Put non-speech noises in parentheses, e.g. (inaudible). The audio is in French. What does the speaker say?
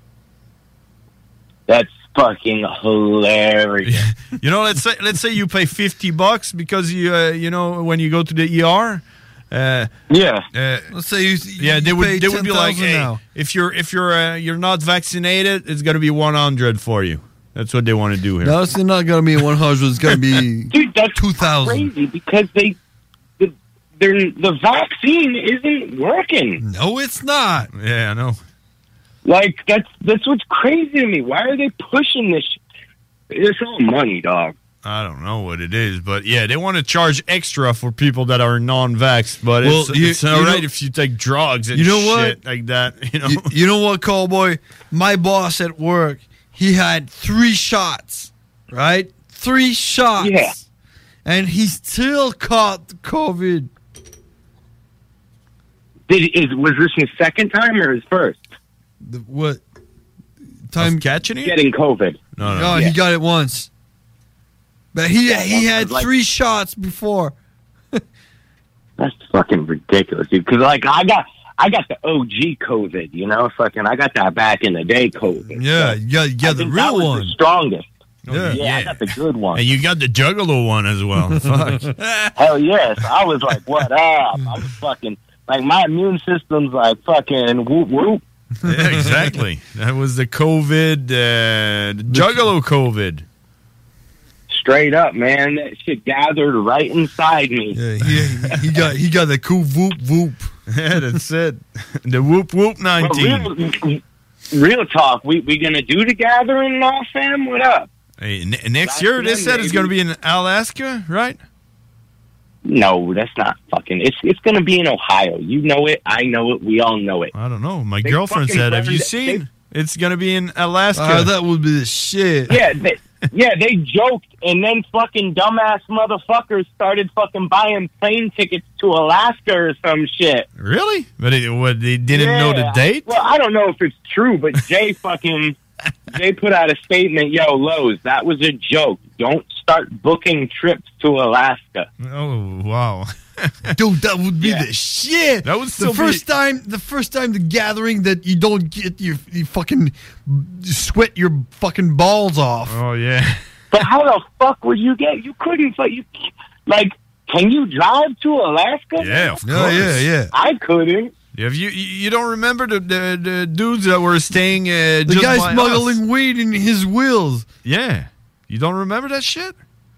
That's fucking hilarious. you know, let's say let's say you pay fifty bucks because you uh, you know when you go to the ER. Uh, yeah. let's say you, yeah, they you would pay they would be like, 10,000 hey, now. if you're if you're uh, you're not vaccinated, it's gonna be one hundred for you. That's what they want to do here. No, it's not going to be 100. It's going to (laughs) be Dude, that's 2,000. crazy (laughs) because they, the, they're, the vaccine isn't working. No, it's not. Yeah, I know. Like that's that's what's crazy to me. Why are they pushing this? sh- It's all money, dog. I don't know what it is, but yeah, they want to charge extra for people that are non-vax. But Well, it's, you- it's all you right know- if you take drugs and You know shit what? like that. You (laughs) know, You, you know what, Cowboy? My boss at work, he had three shots, right? Three shots. Yeah. And he still caught COVID. Did is was this his second time or his first? The, what? Time catching it? Getting COVID. No, No, he got it once. But he he had three shots before. That's fucking ridiculous, dude. Because like I got, I got the OG COVID. You know, fucking, I got that back in the day COVID. Yeah, yeah, yeah. The That was real one. the strongest. Oh, Yeah. I got the good one. and you got the juggalo one as well. (laughs) Fuck. Hell yes, I was like, what up? I'm fucking like my immune system's like fucking whoop whoop. yeah, exactly. That was the COVID, uh, the Juggalo COVID. Straight up, man. That shit gathered right inside me. Yeah, he, he got he got the cool whoop whoop. (laughs) Yeah, that's it. The whoop whoop real, real talk, we we gonna do the gathering and all, fam? What up? Hey, n- next Back year, they then, said it's maybe. going to be in Alaska, right? No, that's not fucking. It's it's gonna be in Ohio. You know it. I know it. We all know it. I don't know. My They girlfriend fucking said, "Have you burned- seen? it's going to be in Alaska." Ah, that would be the shit. Yeah, they, yeah, they joked, and then fucking dumbass motherfuckers started fucking buying plane tickets to Alaska or some shit. really? But it, what, they didn't know the Yeah. date. Well, I don't know if it's true, but (laughs) Jay fucking Jay put out a statement. Yo, Lowe's, that was a joke. Don't start booking trips to Alaska. Oh wow, (laughs) dude, that would be the shit. That was the first time. The first time the gathering that you don't get you, you fucking sweat your fucking balls off. Oh yeah. But how the fuck would you get? You couldn't. But you like, can you drive to Alaska? Yeah, of course. I couldn't. Have you you you don't remember the the, the dudes that were staying? Uh, The just guy by smuggling us? weed in his wheels. Yeah, you don't remember that shit?